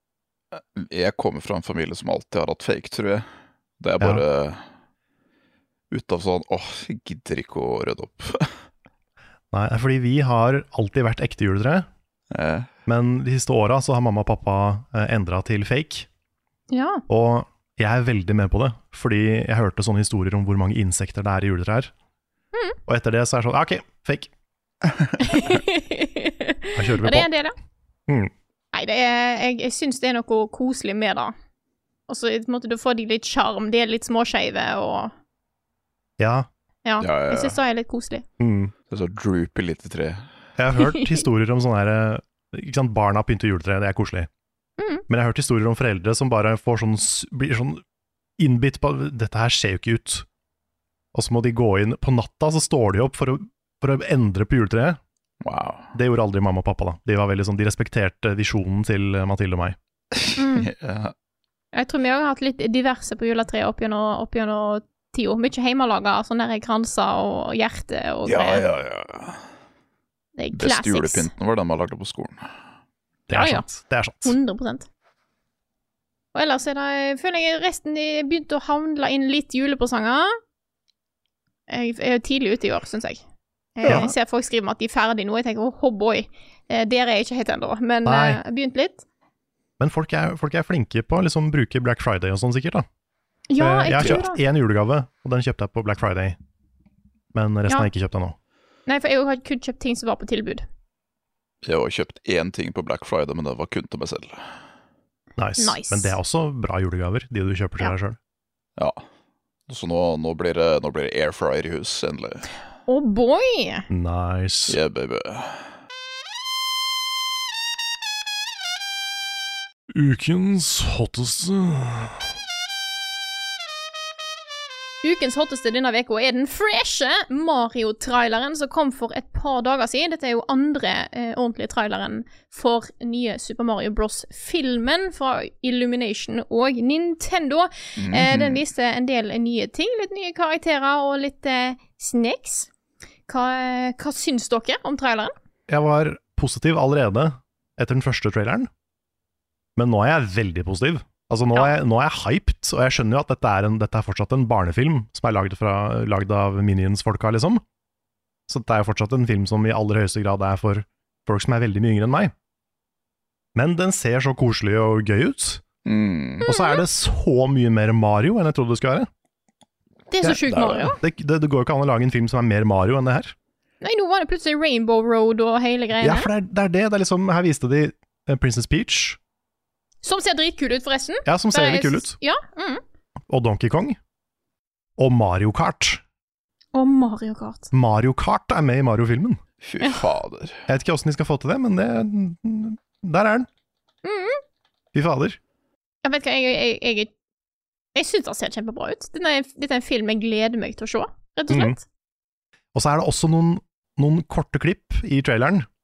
Jeg kommer fra en familie som alltid har hatt fake, tror jeg. Det er bare eh, ut av sånn åh, jeg gidder ikke å rydde opp. Nei, det er fordi vi har alltid vært ekte juletre, Eh, men de siste åra så har mamma og pappa eh, endra til fake. Ja. Og jeg er veldig med på det, fordi jeg hørte sånne historier om hvor mange insekter det er i juletrær. Mm. Og etter det så er det sånn, «Ja, ok, fake. Da kjører Ja, vi det er på. en del, ja. Mm. Nei, det er, jeg, jeg syns det er noe koselig med det. Og så på en måte, da får de litt sjarm. De er litt småskeive og Ja. Ja. ja, ja, Jeg ja. syns det er litt koselig. Mm. Det er så droopy lite tre. Jeg har hørt historier om sånne her, ikke sant, barna pynter juletre, det er koselig. Mm. Men jeg har hørt historier om foreldre som bare får sånn, s- blir sånn innbitt på Dette her ser jo ikke ut. Og så må de gå inn På natta så står de opp for å, for å endre på juletreet. Wow. Det gjorde aldri mamma og pappa, da. De var veldig sånn, de respekterte visjonen til Mathilde og meg. Mm. Ja. Jeg tror vi òg har hatt litt diverse på juletreet opp gjennom opp gjennom tida. Mye hjemmelaga sånne der kranser og hjerte og ja, greier. ja, ja. Det er Beste classics. julepynten var den man lagde på skolen. Det Ja, er ja. sant. Det er sant. 100 Og ellers er det, jeg føler jeg resten de begynte å handle inn litt julepresanger. Jeg er jo tidlig ute i år, syns jeg. Eh, Jeg Ja. ser folk skriver at de er ferdig nå. Jeg tenker oh, boy, eh, der er jeg ikke helt ennå, men Nei. eh, jeg begynte litt. Men folk er, folk er flinke på å liksom bruke Black Friday og sånn, sikkert. da. Ja, Eh, jeg, jeg har tror kjøpt det. én julegave, og den kjøpte jeg på Black Friday. Men resten Ja. har jeg ikke kjøpt ennå. Nei, for jeg har kun kjøpt ting som var på tilbud. Jeg har kjøpt én ting på Black Friday, men det var kun til meg selv. Nice. Nice. Men det er også bra julegaver, de du kjøper til Ja. deg sjøl. Ja. Så nå, nå, blir det, nå blir det air fryer i hus, endelig. Oh boy! Nice. Yeah, baby. Ukens hotteste Ukens hotteste denne veka er den freshe Mario-traileren som kom for et par dager siden. Dette er jo andre eh, ordentlige traileren for nye Super Mario Bros.-filmen fra Illumination og Nintendo. Eh, den Mhm. viste en del nye ting, litt nye karakterer og litt eh, snacks. Hva, eh, hva syns dere om traileren? Jeg var positiv allerede etter den første traileren, men nå er jeg veldig positiv. Altså Nå, er, jeg, nå er jeg hyped, og jeg skjønner jo at dette er, en, dette er fortsatt en barnefilm som er lagd, fra, lagd av Minions-folka, liksom. Så dette er jo fortsatt en film som i aller høyeste grad er for folk som er veldig mye yngre enn meg. Men den ser så koselig og gøy ut, Mm. og så er Mhm. det så mye mer Mario enn jeg trodde det skulle være. Det er så Det- sjukt det er Mario. Det, det, det går jo ikke an å lage en film som er mer Mario enn det her. Nei, nå var det plutselig Rainbow Road og hele Ja, greiene. for det er det. Er det. det er liksom, her viste de eh, Princess Peach, Som ser dritkul ut, forresten. ja, som ser veldig Bare- kul ut. Ja. Mm. og Donkey Kong. Og Mario Kart. Og Mario Kart. Mario Kart er med i Mario-filmen. Fy fader. Jeg vet ikke åssen de skal få til det, men det, der er den. Mhm. Fy fader. Jeg vet hva, jeg, jeg, jeg, jeg syns det ser kjempebra ut. Dette er, dette er en film jeg gleder meg til å se, rett Mhm. og slett. Og så er det også noen, noen korte klipp i traileren